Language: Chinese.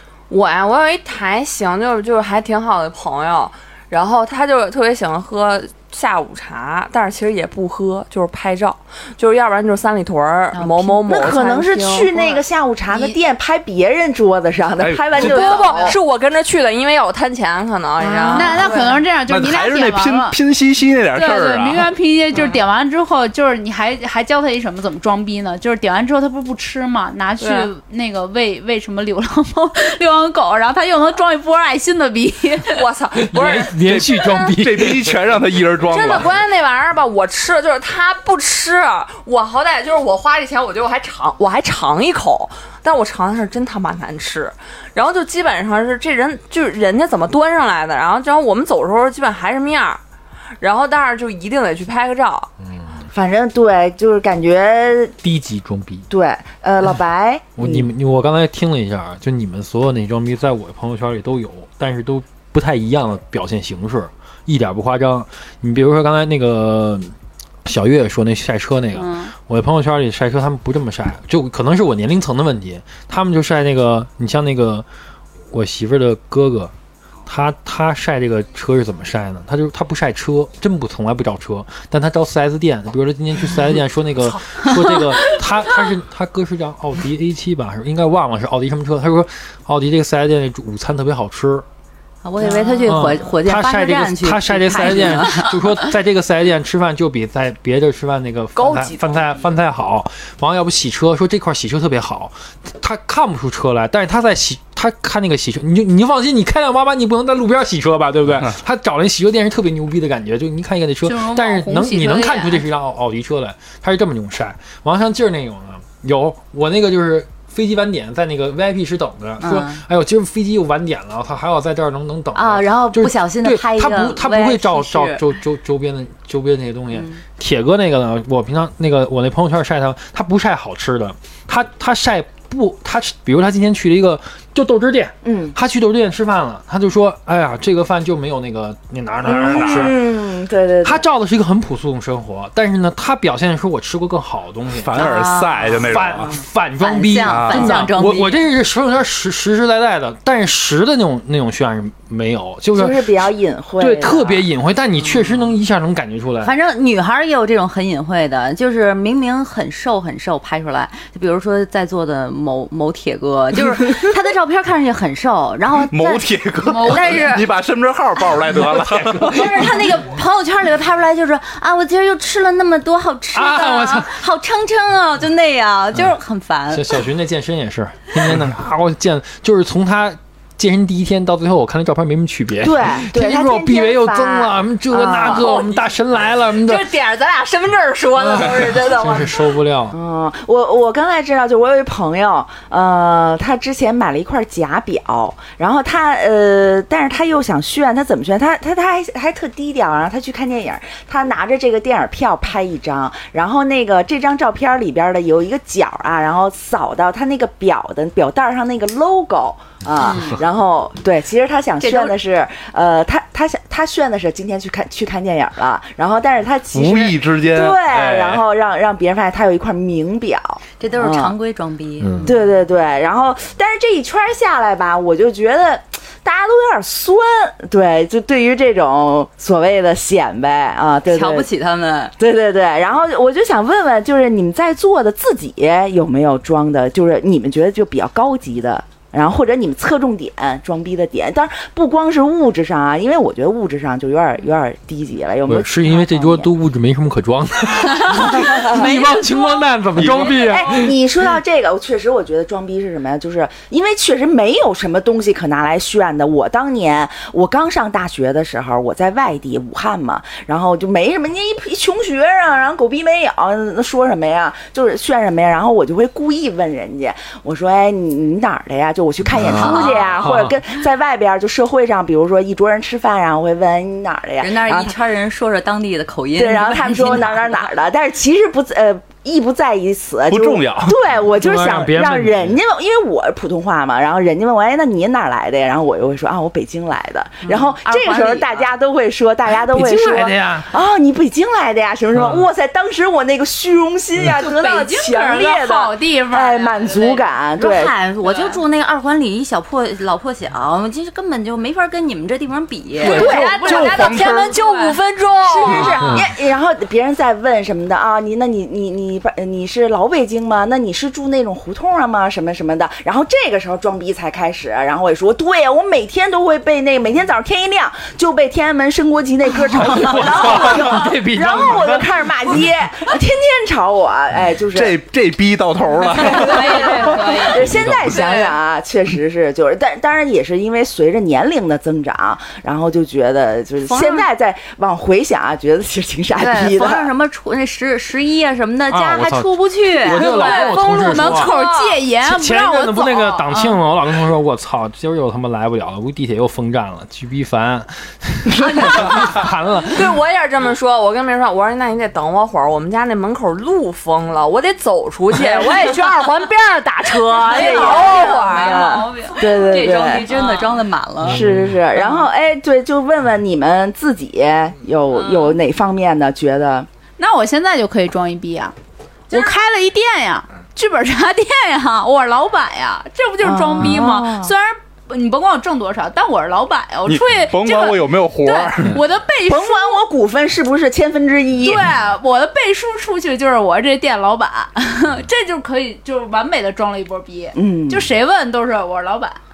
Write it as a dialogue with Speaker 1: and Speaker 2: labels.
Speaker 1: 我呀，我有一还行，就是就是还挺好的朋友，然后他就是特别喜欢喝下午茶，但是其实也不喝，就是拍照，就是要不然就是三里屯儿某某某
Speaker 2: 哦那可能是
Speaker 1: 餐厅
Speaker 2: 去那个下午茶的店拍别人桌子上的
Speaker 3: 哎，
Speaker 2: 拍完就
Speaker 1: 不不
Speaker 2: 走
Speaker 1: 不，是我跟着去的，因为要我摊钱，可能你知道 吗？
Speaker 4: 那那可能是这样，就是你
Speaker 3: 那
Speaker 4: 俩
Speaker 3: 还是那
Speaker 4: 点完
Speaker 3: 拼
Speaker 4: 了。
Speaker 3: 拼夕夕那点
Speaker 4: 对
Speaker 3: 事儿
Speaker 4: 对，明
Speaker 3: 啊。
Speaker 4: 完拼接就是点完之后，就是你还还教他一什么怎么装逼呢？就是点完之后他不是不吃嘛，拿去
Speaker 1: 对
Speaker 4: 那个喂喂什么流浪猫、流浪狗，然后他又能装一波爱心的逼。
Speaker 1: 我操，不是。
Speaker 5: 连连续装 逼，
Speaker 3: 这逼全让他一人装
Speaker 1: 真的，
Speaker 3: 了，
Speaker 1: 关键那玩意儿吧，我吃了，就是他不吃，啊我好歹就是我花这钱，我觉得我还尝，我还尝一口，但我尝的是真他妈难吃。然后就基本上是这人就是人家怎么端上来的，然后然后我们走的时候基本还什么样儿，然后但是就一定得去拍个照。
Speaker 2: 反正对，就是感觉
Speaker 5: 低级装逼。
Speaker 2: 对，呃，老白，
Speaker 5: 哎我你们你我刚才听了一下，啊就你们所有那装逼，在我朋友圈里都有，但是都不太一样的表现形式，一点不夸张。你比如说刚才那个小月说那晒车那个，
Speaker 4: 嗯，
Speaker 5: 我在朋友圈里晒车，他们不这么晒，就可能是我年龄层的问题，他们就晒那个，你像那个我媳妇儿的哥哥，他他晒这个车是怎么晒呢？他就他不晒车，真不从来不找车，但他招 4S 店，比如说今天去 4S 店说那个说这个他他是他哥是叫奥迪 A7 吧，是应该忘了是奥迪什么车，他说奥迪这个 4S 店的午餐特别好吃，
Speaker 6: 啊我以为他去火
Speaker 5: 嗯
Speaker 6: 火箭
Speaker 5: 他
Speaker 6: 发
Speaker 5: 晒
Speaker 6: 射
Speaker 5: 这
Speaker 6: 站去，
Speaker 5: 个，他晒这
Speaker 6: 去
Speaker 5: 四 S
Speaker 6: 看
Speaker 5: 店
Speaker 6: 呢，
Speaker 5: 就说在这个四 S 店吃饭就比在别的吃饭那个饭
Speaker 1: 高
Speaker 5: 菜
Speaker 1: 级
Speaker 5: 饭菜饭菜好。完了，要不洗车，说这块洗车特别好，他看不出车来，但是他在洗，他看那个洗车，你就你就放心，你开辆八八，你不能在路边洗车吧，对不对？他找那洗车店是特别牛逼的感觉，就你看一看那车
Speaker 4: 就是网，
Speaker 5: 但是
Speaker 4: 红
Speaker 5: 能
Speaker 4: 洗
Speaker 5: 你
Speaker 4: 车
Speaker 5: 能
Speaker 4: 店
Speaker 5: 看出这是一辆奥奥迪车来，他是这么用晒。完了，像劲儿那种呢，有我那个就是。飞机晚点在那个 VIP 室等着，说
Speaker 6: 嗯：“
Speaker 5: 哎呦，今儿飞机又晚点了，他还要在这儿能能等着
Speaker 6: 啊，然后
Speaker 5: 就是
Speaker 6: 不小心的
Speaker 5: 对
Speaker 6: 拍一
Speaker 5: 他
Speaker 6: 个 VIP
Speaker 5: 不
Speaker 6: 室，
Speaker 5: 他不会照照周周周边的周边那些东西。
Speaker 6: 嗯
Speaker 5: 铁哥那个呢，我平常那个我那朋友圈晒他，他不晒好吃的，他他晒不他比如他今天去了一个就豆汁店，
Speaker 2: 嗯
Speaker 5: 他去豆汁店吃饭了，他就说，哎呀，这个饭就没有那个那哪儿哪儿哪儿好吃。
Speaker 2: 嗯，对对对，
Speaker 5: 他照的是一个很朴素的生活，但是呢，他表现出我吃过更好的东西，
Speaker 3: 凡尔赛就那种啊
Speaker 5: 反，反装逼，
Speaker 6: 反向
Speaker 5: 啊
Speaker 6: 反向装逼
Speaker 5: 我我这是手有点实实实在在的，但是实的那种那种渲染是没有，就是
Speaker 2: 就是比较隐晦，
Speaker 5: 对特别。隐晦，但你确实能一下能感觉出来。
Speaker 6: 反正女孩儿也有这种很隐晦的，就是明明很瘦很瘦拍出来，就比如说在座的某某铁哥，就是他的照片看上去很瘦，然后
Speaker 3: 某
Speaker 6: 但
Speaker 3: 铁哥，
Speaker 6: 但是
Speaker 3: 你把身份证号报出来得了。
Speaker 6: 但是他那个朋友圈里面拍出来就是啊，我今儿又吃了那么多好吃的，
Speaker 5: 啊我操
Speaker 6: 好撑撑啊，就那样，就是很烦。
Speaker 2: 嗯
Speaker 5: 小小徐那健身也是，天天的啊，我健就是从他健身第一天到最后，我看那照片没什么区别。
Speaker 2: 对 对
Speaker 5: 天
Speaker 2: 他
Speaker 5: 天说我
Speaker 2: 天
Speaker 5: 臂围
Speaker 2: 天
Speaker 5: 又
Speaker 2: 发嗯哦
Speaker 5: 增了，什么这那个，我们大神来了什么的嗯
Speaker 1: 这，点儿咱俩身份证儿说的都是真的，我
Speaker 5: 真是受不了。
Speaker 2: 嗯，我我刚才知道，就我有一朋友，呃，他之前买了一块假表，然后他呃，但是他又想炫，他怎么炫？他他他还还特低调，然后他去看电影，他拿着这个电影票拍一张，然后那个这张照片里边的有一个角啊，然后扫到他那个表的表带上那个 logo 啊，然后对，其实他想炫的是，呃，他他想他炫的是今天去看去看电影了，然后但是他其实
Speaker 3: 无意之间，
Speaker 2: 对，
Speaker 3: 哎
Speaker 2: 然后让让别人发现他有一块名表，
Speaker 6: 这都是常规装逼。
Speaker 5: 嗯
Speaker 2: 对对对，然后但是这一圈下来吧，我就觉得大家都有点酸，对，就对于这种所谓的显摆啊，对对
Speaker 6: 瞧不起他们，
Speaker 2: 对对对，然后我就想问问，就是你们在座的自己有没有装的，就是你们觉得就比较高级的，然后或者你们侧重点装逼的点，当然不光是物质上啊，因为我觉得物质上就有点有点低级了，有没
Speaker 5: 不
Speaker 2: 有
Speaker 5: 是，
Speaker 2: 其他方面？
Speaker 5: 是因为这桌都物质没什么可 装的， 一帮穷光蛋怎么装逼啊？
Speaker 2: 哎，你说到这个，我确实我觉得装逼是什么呀？就是因为确实没有什么东西可拿来炫的。我当年我刚上大学的时候，我在外地武汉嘛，然后就没什么，你一一穷学生，然后狗逼没有，那说什么呀？就是炫什么呀？然后我就会故意问人家，我说：“哎，你你哪儿的呀？”就我去看演出去呀，
Speaker 5: 啊
Speaker 2: 或者跟在外边儿就社会上，比如说一桌人吃饭，然后会问哎你哪儿的呀？
Speaker 6: 人那
Speaker 2: 然
Speaker 6: 儿
Speaker 2: 后
Speaker 6: 一圈人说说当地的口音，
Speaker 2: 对，然后他们说我哪儿哪儿哪儿的，但是其实不呃意不在于此，
Speaker 3: 不
Speaker 2: 就是
Speaker 3: 重要
Speaker 2: 对我 就是
Speaker 5: 重要
Speaker 2: 想
Speaker 5: 让别人
Speaker 2: 让
Speaker 5: 问你
Speaker 2: 人家，因为我普通话嘛，然后人家问我，哎，那你哪儿来的呀？然后我就会说啊，我北京来的。然后
Speaker 6: 二
Speaker 2: 这个时候
Speaker 6: 环里
Speaker 2: 大
Speaker 6: 的
Speaker 2: 家都会说，大家都
Speaker 5: 北
Speaker 2: 会
Speaker 5: 京
Speaker 2: 说
Speaker 5: 来的呀，
Speaker 2: 哦，你北京来的呀，什么什么，
Speaker 5: 嗯
Speaker 2: 哇塞！当时我那个虚荣心呀，得到了强烈
Speaker 4: 的好
Speaker 2: 的
Speaker 4: 地方，啊
Speaker 2: 哎满足。感，
Speaker 6: 说
Speaker 2: 对，
Speaker 6: 嗨，我就住那个二环里一小破老破小，其实根本就没法跟你们这地 方比。
Speaker 1: 对，
Speaker 3: 就
Speaker 1: 大家到
Speaker 3: 黄
Speaker 1: 天安门就五分钟，
Speaker 2: 是是是，然后别人再问什么的啊，你那你你你不你是老北京吗？那你是住那种胡同啊吗？什么什么的，然后这个时候装逼才开始，然后我也说，对呀、我每天都会被那个，每天早上天一亮就被天安门升国旗那歌吵醒，然后 我
Speaker 5: 这
Speaker 2: 哎
Speaker 5: 比
Speaker 2: 就然后我就开始骂街，天天吵我，哎，就是
Speaker 3: 这这逼到头了。
Speaker 6: 可以，可以。
Speaker 2: 对，现在想想啊，确实是，就是，但当然也是因为随着年龄的增长，然后就觉得就是
Speaker 6: 冯
Speaker 2: 现
Speaker 6: 上
Speaker 2: 在再往回想啊，觉得其实挺傻逼
Speaker 6: 对，
Speaker 2: 的。
Speaker 6: 缝上什么出那十十一啊什么的，
Speaker 5: 啊
Speaker 6: 家
Speaker 5: 我
Speaker 6: 还
Speaker 5: 操
Speaker 6: 出不去。
Speaker 5: 我就老跟我
Speaker 4: 公
Speaker 5: 同
Speaker 4: 路
Speaker 5: 事
Speaker 4: 门
Speaker 5: 说。啊
Speaker 4: 口戒严，不
Speaker 5: 前一
Speaker 4: 哎让
Speaker 5: 阵
Speaker 4: 我
Speaker 5: 子
Speaker 4: 走
Speaker 5: 不。那个党庆吗？我老跟同事说，我操，今儿又他妈来不了了，估计地铁又封站了，巨逼烦， 烦了。
Speaker 1: 对我也是这么说。我跟别人说，我说那你得等我会儿，我们家那门口路封了，我得走出去，我也去二环边上打车，得等我会儿。
Speaker 6: 毛病，
Speaker 2: 对对对，
Speaker 6: 这装逼真的装的满了。
Speaker 1: 嗯
Speaker 2: 是是是，然后哎，对，就问问你们自己有
Speaker 1: 嗯
Speaker 2: 有哪方面的觉得
Speaker 4: 那我现在就可以装一逼啊！我开了一店呀，剧本杀店呀，我是老板呀，这不就是装逼
Speaker 5: 哦
Speaker 4: 吗？虽然你甭管我挣多少，但我是老板呀，我
Speaker 3: 你
Speaker 4: 出去
Speaker 3: 甭
Speaker 4: 这
Speaker 3: 管
Speaker 4: 个
Speaker 3: 我有没有活儿，
Speaker 4: 对我的背书
Speaker 2: 甭管我股份是不是千分之一，
Speaker 4: 对，我的背书出去就是我这店老板， 这就可以就是完美的装了一波逼。
Speaker 2: 嗯，
Speaker 4: 就谁问都是我是老板，